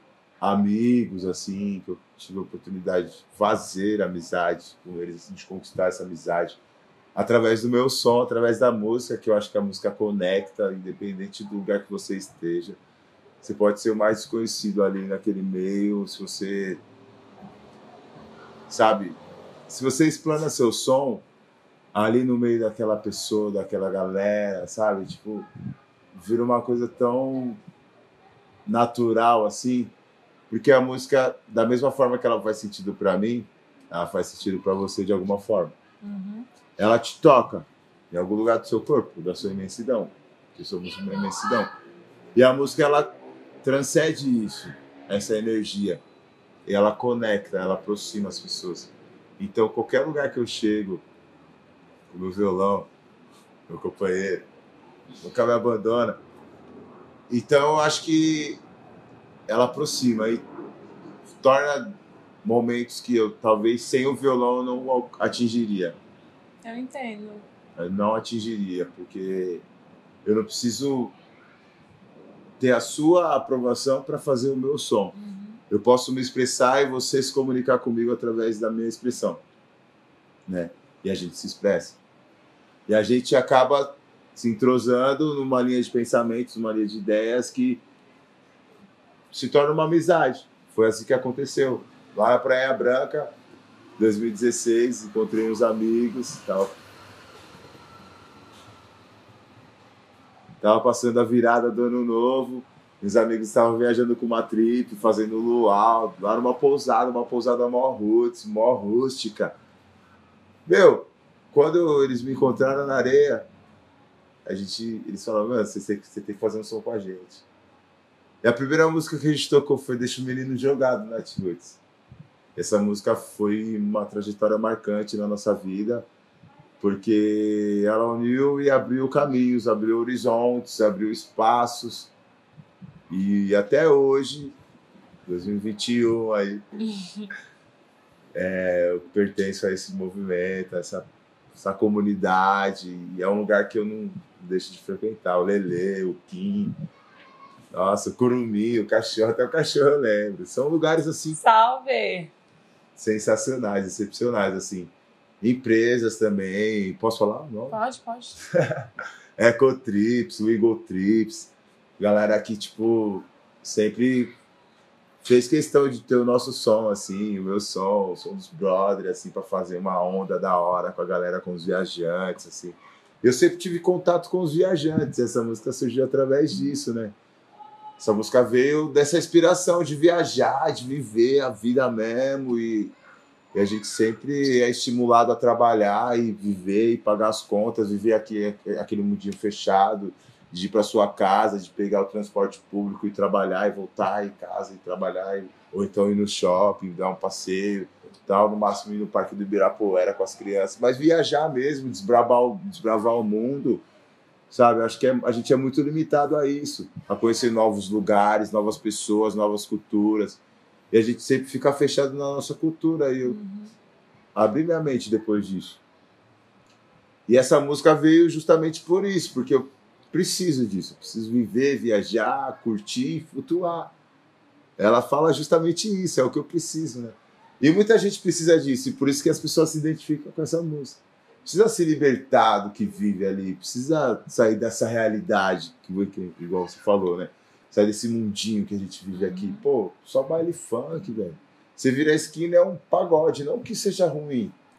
amigos, assim, que eu tive a oportunidade de fazer amizade com eles, assim, de conquistar essa amizade através do meu som, através da música, que eu acho que a música conecta, independente do lugar que você esteja. Você pode ser o mais desconhecido ali naquele meio, se você. Sabe? Se você explana seu som ali no meio daquela pessoa, daquela galera, sabe? Tipo, vira uma coisa tão natural assim, porque a música, da mesma forma que ela faz sentido para mim, ela faz sentido para você de alguma forma Uhum. Ela te toca em algum lugar do seu corpo, da sua imensidão, que somos uma imensidão. E a música ela transcende isso, essa energia, e ela conecta, ela aproxima as pessoas. Então, qualquer lugar que eu chego, o meu violão, meu companheiro, nunca me abandona. Então, eu acho que ela aproxima e torna momentos que eu talvez sem o violão não atingiria. Eu entendo. Eu não atingiria, porque eu não preciso ter a sua aprovação para fazer o meu som. Uhum. Eu posso me expressar e você se comunicar comigo através da minha expressão, né? E a gente se expressa. E a gente acaba se entrosando numa linha de pensamentos, numa linha de ideias que se torna uma amizade. Foi assim que aconteceu. Lá na Praia Branca, 2016, encontrei uns amigos, tava Tava passando a virada do ano novo. Meus amigos estavam viajando com uma trip, fazendo luau, lá numa pousada, uma pousada mó roots, mó rústica. Meu, quando eles me encontraram na areia, a gente, eles falaram, mano, você você tem que fazer um som com a gente. E a primeira música que a gente tocou foi Deixa o Menino Jogado na Roots. Essa música foi uma trajetória marcante na nossa vida porque ela uniu e abriu caminhos, abriu horizontes, abriu espaços. E até hoje, 2021, aí, é, eu pertenço a esse movimento, a essa, essa comunidade, e é um lugar que eu não deixo de frequentar. O Lele, o Kim, nossa, o Curumi, o cachorro, até o cachorro eu lembro. São lugares assim Salve! Sensacionais, excepcionais, assim. Empresas também, posso falar? Não? Pode, pode. Ecotrips, Eagle Trips, galera que, tipo, sempre fez questão de ter o nosso som, assim, o meu som, o som dos brothers, assim, para fazer uma onda da hora com a galera, com os viajantes, assim. Eu sempre tive contato com os viajantes, essa música surgiu através disso, né? Essa música veio dessa inspiração de viajar, de viver a vida mesmo e E a gente sempre é estimulado a trabalhar e viver e pagar as contas, viver aqui, aquele mundinho fechado, de ir para sua casa, de pegar o transporte público e trabalhar e voltar em casa e trabalhar, e- ou então ir no shopping, dar um passeio, tal, no máximo ir no Parque do Ibirapuera com as crianças, mas viajar mesmo, desbravar, desbravar o mundo, sabe? Acho que é- a gente é muito limitado a isso, a conhecer novos lugares, novas pessoas, novas culturas. E a gente sempre fica fechado na nossa cultura. E eu abri minha mente depois disso. E essa música veio justamente por isso, porque eu preciso disso. Eu preciso viver, viajar, curtir, flutuar. Ela fala justamente isso, é o que eu preciso, né? E muita gente precisa disso, e por isso que as pessoas se identificam com essa música. Precisa se libertar do que vive ali, precisa sair dessa realidade, que, que igual você falou, né? Sair desse mundinho que a gente vive aqui. Pô, só baile funk, velho. Você vira a esquina é um pagode, não que seja ruim,